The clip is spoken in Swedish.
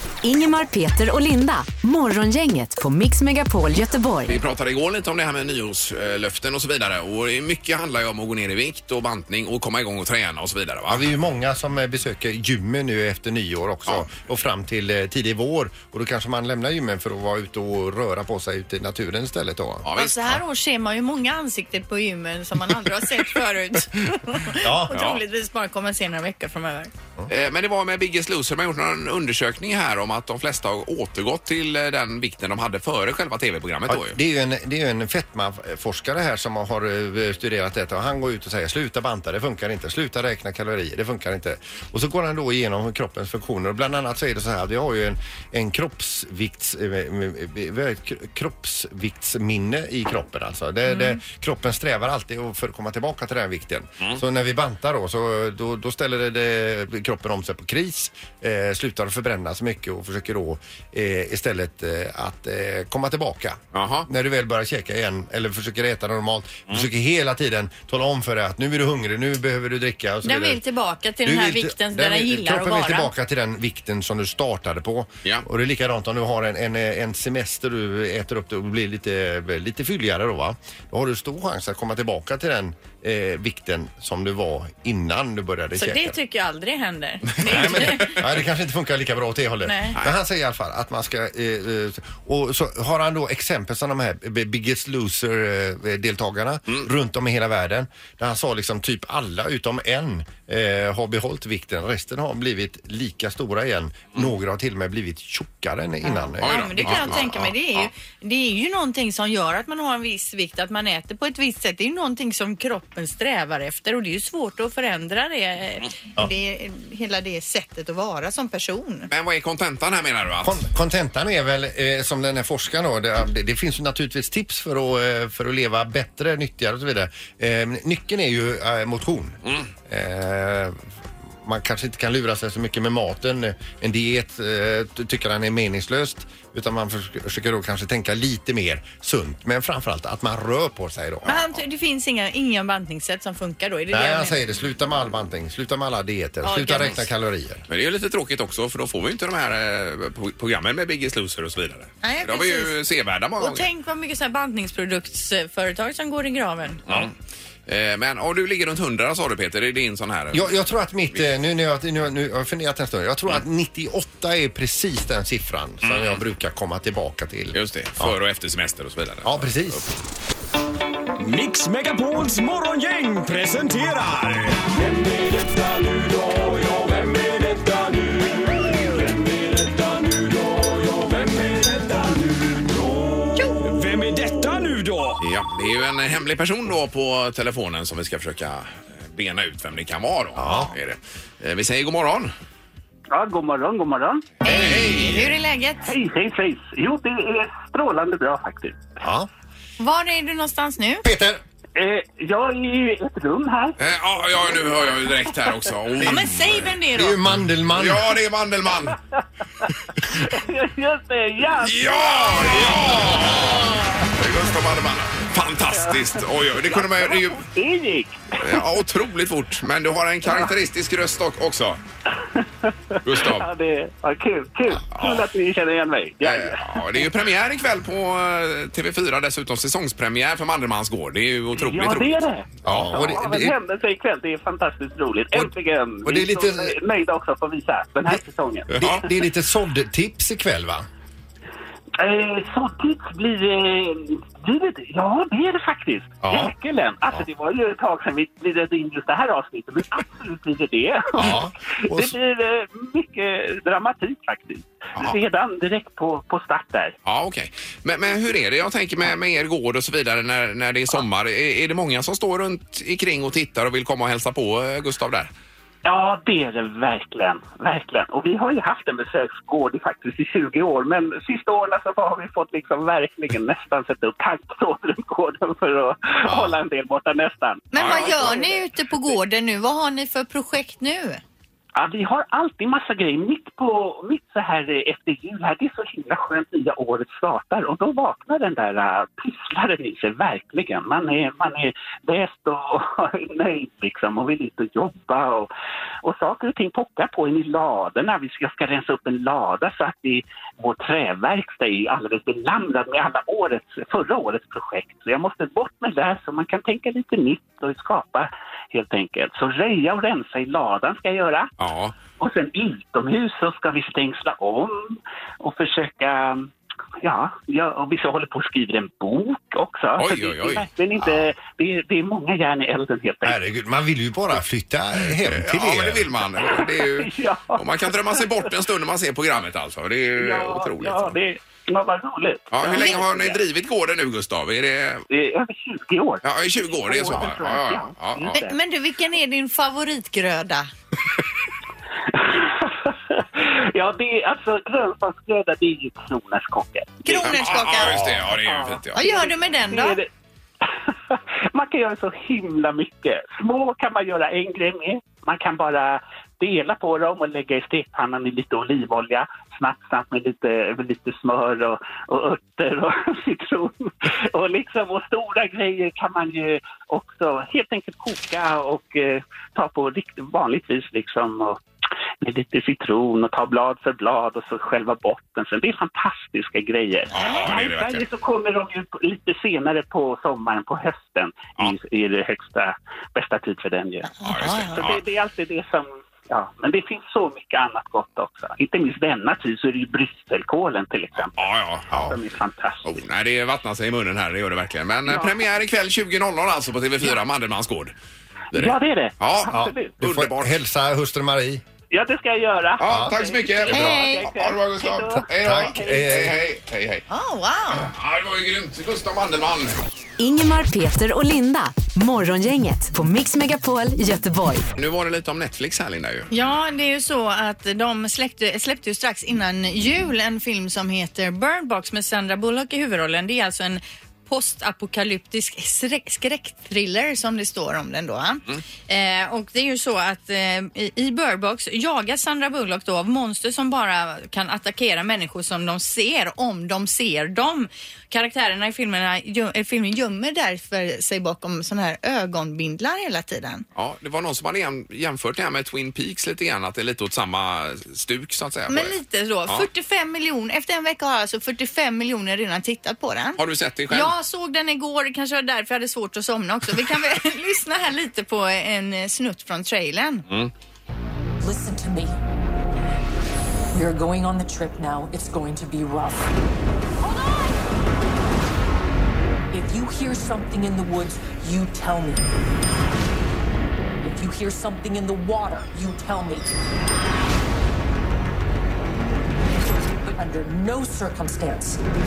Ingemar, Peter och Linda. Morgongänget på Mix Megapol Vi Göteborg. pratade igår lite om det här med nyårslöften och så vidare. Och mycket handlar ju om att gå ner i vikt och bantning och komma igång och träna och så vidare. Ja, Va? vi är ju många som eh, besöker gymmen nu efter nyår också Ja. och fram till eh, tidig vår. Och då kanske man lämnar gymmen för att vara ute och röra på sig ute i naturen istället då. Ja, Och visst. så Alltså, här år ser man ju många ansikten på gymmen som man aldrig har sett förut. Ja, och ja. troligtvis bara kommer se några veckor framöver. Eh, Men det var med Biggest Loser, man har gjort någon undersökning här om att de flesta har återgått till eh, den vikten de hade före själva tv-programmet Ja, då ju. det är ju en, det är ju en fetmaforskare här som har eh, studerat detta och han går ut och säger sluta banta, det funkar inte. Sluta räkna kalorier, det funkar inte. Och så går han då igenom kroppens funktioner och bland annat så är det så här att vi har ju en, en kroppsvikts, eh, eh, eh, kroppsviktsminne i kroppen alltså. Det, Mm. det, kroppen strävar alltid att- för att komma tillbaka till den här vikten. Så när vi bantar då, så, då, då ställer det, det kroppen om sig på kris, eh, slutar att förbränna så mycket och försöker då eh, istället eh, att eh, komma tillbaka Jaha. Mm. när du väl börjar käka igen eller försöker äta normalt. Försöker hela tiden tala om för dig att nu är du hungrig, nu behöver du dricka och så Den vidare. vill tillbaka till Du den här vill till- vikten där den vill- gillar att Kroppen vill vara. tillbaka till den vikten som du startade på. Ja. Och det är likadant om du har en, en, en semester du äter upp det och blir lite, lite fylligare då va. Då har du stor chans att komma tillbaka till den eh, vikten som du var innan du började Så käka. det tycker jag aldrig händer. Det är Nej, inte- men, nej, det kanske inte funkar lika bra åt det hållet. Nej. Men han säger i alla fall att man ska... eh, Eh, och så har han då exempel som de här B- Biggest Loser-deltagarna runt om i hela världen. Där han sa liksom typ alla utom en eh, har behållit vikten. Resten har blivit lika stora igen. Några har till och med blivit tjockare än innan. Oj Ja, då. men det kan jag Ja, tänka ja, mig. Det är, ju, ja. det är ju någonting som gör att man har en viss vikt, att man äter på ett visst sätt. Det är ju någonting som kroppen strävar efter och det är ju svårt att förändra det, det hela det sättet att vara som person. Men vad är kontentan här menar du? Att... Kon- Kontentan är väl eh, som den här forskaren då, det, det, det finns ju naturligtvis tips för att, eh, för att leva bättre, nyttigare och så vidare. Eh, men nyckeln är ju eh, motion. Mm. Eh, man kanske inte kan lura sig så mycket med maten. En diet eh, ty- tycker han är meningslöst utan man förs- försöker då kanske tänka lite mer sunt. Men framförallt att man rör på sig då. Men han, det finns inga, inga bantningssätt som funkar då? Är det det Nej, jag han menar? säger det. Sluta med all bantning, sluta med alla dieter, Ja, sluta gammalt. räkna kalorier. Men det är ju lite tråkigt också för då får vi ju inte de här eh, pro- programmen med Biggest Loser och så vidare. Nej, de är ju precis. sevärda många Och gånger. tänk vad mycket så här bantningsproduktsföretag som går i graven. Ja. Eh, Men om du ligger runt 100 sa du Peter, är det din sån här? Jag, jag tror att mitt, eh, nu när jag, nu, nu, jag har funderat en stund, jag tror Mm. att 98 är precis den siffran som jag brukar komma tillbaka till. Just det, före och efter semester och så vidare. Ja, precis. Mix Megapols morgongäng presenterar... Vem är detta nu då? Ja, vem är detta nu? Vem är detta nu då? Ja, vem är detta nu då? Vem är detta nu då? Ja, det är ju en hemlig person då på telefonen som vi ska försöka eh, bena ut vem det kan vara. Då. Ja. Är det. Eh, Vi säger god morgon. Ja, god morgon, god morgon. Hej! Hur är läget? Hej, hej, hej. Jo, det är strålande bra faktiskt. Ja. Var är du någonstans nu? Peter! Eh, jag är i ett rum här. Eh, Ja, ja nu hör jag ju direkt här också. Oh. Ja, men säg vem det är Det är ju då. Mandelmann. Ja, det är Mandelmann! Just det, ja! Ja, ja! Det är Gustav Mandelmann. Fantastiskt! Oj, oj, det kunde man ju... Det är ju Det gick. ja, otroligt fort, men du har en karaktäristisk röst dock- också. Ja, Gustav. det var kul, kul. Kul att ni känner igen mig. Ja, Eh, Ja, det är ju premiär ikväll på eh, TV4 dessutom. Säsongspremiär för Mandelmanns gård. Det är ju otroligt ja det roligt. är det. Ja, och det- Ja, men det- händelse ikväll, det är fantastiskt roligt. Äntligen! och det är Vi lite- så nöjda också för att visa den här säsongen. Ja. Det, det är lite såddtips ikväll va? Eh, Såddigt blir eh, givet. Ja, det är det faktiskt. Ja. Jäkelen. Alltså, det var ju ett tag sedan vi glidade in just det här avsnittet, men absolut blir det det. Ja. Och Det så, blir eh, mycket dramatik faktiskt. Redan direkt på, på start där. Ja, okej. Men, men hur är det? Jag tänker med, med er gård och så vidare när, när det är sommar. Är, är det många som står runt omkring och tittar och vill komma och hälsa på eh, Gustav där? Ja, det är det verkligen. Verkligen. Och vi har ju haft en besöksgård i faktiskt i 20 år, men sista åren så har vi fått liksom verkligen nästan sätta upp taggtråd runt gården för att hålla en del borta nästan. Men Ja, vad gör ni ute på gården nu? Vad har ni för projekt nu? Ja, vi har alltid massa grejer mitt på, mitt så här eh, efter jul här. Det är så himla skönt nya året startar och då vaknar den där uh, pysslaren i sig verkligen. Man är, man är läst och nöjd liksom och vill ut och jobba och, och saker och ting pockar på en i ladorna. Vi ska, jag ska rensa upp en lada så att vi, vår träverkstad är alldeles belamrad med alla årets, förra årets projekt. Så jag måste bort med det här så man kan tänka lite nytt och skapa helt enkelt. Så röja och rensa i ladan ska jag göra. Ja. Och sen utomhus så ska vi stängsla om och försöka ja, ja, och vissa håller på och skriver en bok också. Oj, Så det- oj, Det oj. är verkligen inte, det, är, det är många järn i elden helt enkelt. Herregud, man vill ju bara flytta hem till Ja, er. men det vill man. Det är ju, Ja. och man kan drömma sig bort en stund när man ser programmet alltså. Det är ju otroligt. Ja, det, ja, vad roligt. Ja, hur länge har ni drivit gården nu Gustav? Är det... Det är över 20 år. Ja, i 20 år, det är så? Ja, ja, ja, ja, ja. Men, men du, vilken är din favoritgröda? ja, det är alltså grönsaksgröda, det är ju kronärtskockor. Ja, Kronärtskaka. just det. Ja, det är ju fint. Ja. Vad gör du med den då? Det är det- Man kan göra så himla mycket. Små kan man göra en grej med. Man kan bara dela på dem och lägga i stekpannan i lite olivolja. Snabbt, snabbt med lite, med lite smör och, och örter och citron. Och, liksom, och stora grejer kan man ju också helt enkelt koka och eh, ta på riktigt vanligtvis liksom. Och, med lite citron och ta blad för blad och så själva botten. Så det är fantastiska grejer. Ja, det är det Här i Sverige verkligen. så kommer de ju på- lite senare på sommaren, på hösten. Ja. I, I det högsta, bästa tid för den ju. Ja, just det. Så Ja. det, det är alltid det som... Ja, men det finns så mycket annat gott också. Inte minst denna tid så är det ju brysselkålen till exempel. Ja, ja. ja. Som är Oh, fantastisk. nej, det vattnar sig i munnen här, det gör det verkligen. Men eh, premiär ikväll 20.00 alltså på TV4, Mandelmanns gård. Det är det. Ja, det är det. Ja, ja. Absolut. Du får Underbart. hälsa hustru Marie. Ja, det ska jag göra. Ja, tack så mycket. Hej. Ja, det var Gustav. Hej, då. Tack. Hej, hej. hej, hej, hej. Oh, wow. Ja, det var ju grymt. Gustav Mandelmann. Ingemar, Peter och Linda. Morgongänget på Mix Megapol Göteborg. Nu var det lite om Netflix här, Linda. Ju. Ja, det är ju så att de släppte, släppte ju strax innan jul en film som heter Burn Box med Sandra Bullock i huvudrollen. Det är alltså en postapokalyptisk skrä- skräckthriller som det står om den då. Eh, och det är ju så att eh, i, i Burn Box jagas Sandra Bullock då av monster som bara kan attackera människor som de ser om de ser dem. Karaktärerna i filmerna, gö- eh, filmen gömmer därför sig bakom sådana här ögonbindlar hela tiden. Ja, det var någon som hade jäm- jämfört det här med Twin Peaks lite grann, att det är lite åt samma stuk så att säga. på Men det. lite så. Ja. 45 miljoner. Efter en vecka har alltså 45 miljoner redan tittat på den. Har du sett det själv? Jag såg den igår, det kanske var därför jag hade svårt att somna också. Vi kan väl lyssna här lite på en eh, snutt från trailern. Listen to me. We're going on the trip now. It's going to be rough. If you hear something in the woods, you tell me. If you hear something in the water, you tell me. But under no circumstance